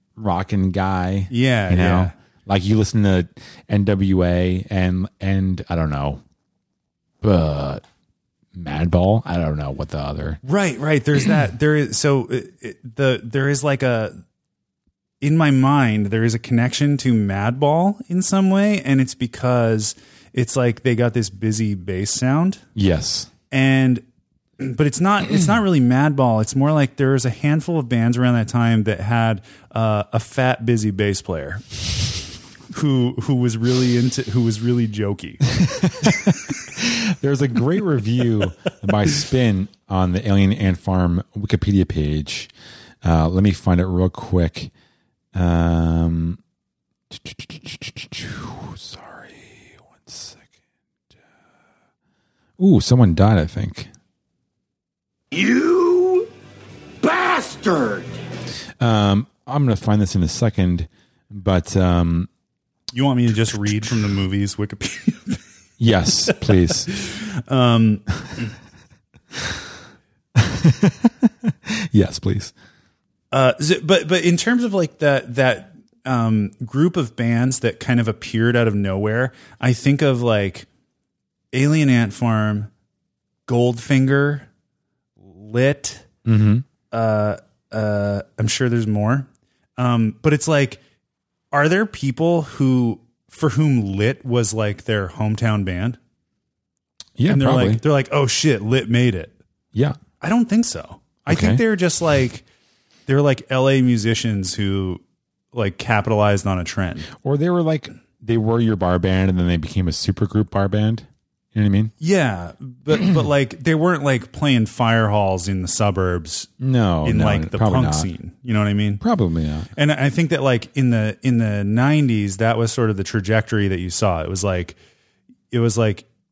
rockin' guy Yeah, you know yeah. like you listen to nwa and and i don't know but madball i don't know what the other Right, right. There's that. There is so it, it, the there is like a in my mind there is a connection to Madball in some way, and it's because it's like they got this busy bass sound, yes and but it's not it's not really Madball. It's more like there was a handful of bands around that time that had uh, a fat busy bass player. Who who was really into who was really jokey? There's a great review by Spin on the Alien Ant Farm Wikipedia page. Uh, let me find it real quick. Um, sorry, one second. Ooh, someone died, I think. You bastard! Um, I'm going to find this in a second, but um, You want me to just read from the movies Wikipedia? yes, please. Um, yes, please. Uh, z- but but in terms of like that that um, group of bands that kind of appeared out of nowhere, I think of like Alien Ant Farm, Goldfinger, Lit. Uh, uh, I'm sure there's more, um, but it's like, are there people who for whom Lit was like their hometown band, Yeah, and they're probably. like they're like, oh shit, Lit made it. yeah. I don't think so. I Okay. think they're just like they're like LA musicians who like capitalized on a trend. Or they were like, they were your bar band and then they became a super group bar band. You know what I mean? Yeah, but but like they weren't like playing fire halls in the suburbs No, in Oh, no, like the probably punk not. scene. You know what I mean? Probably not. And I think that like in the in the 90s that was sort of the trajectory that you saw. It was like it was like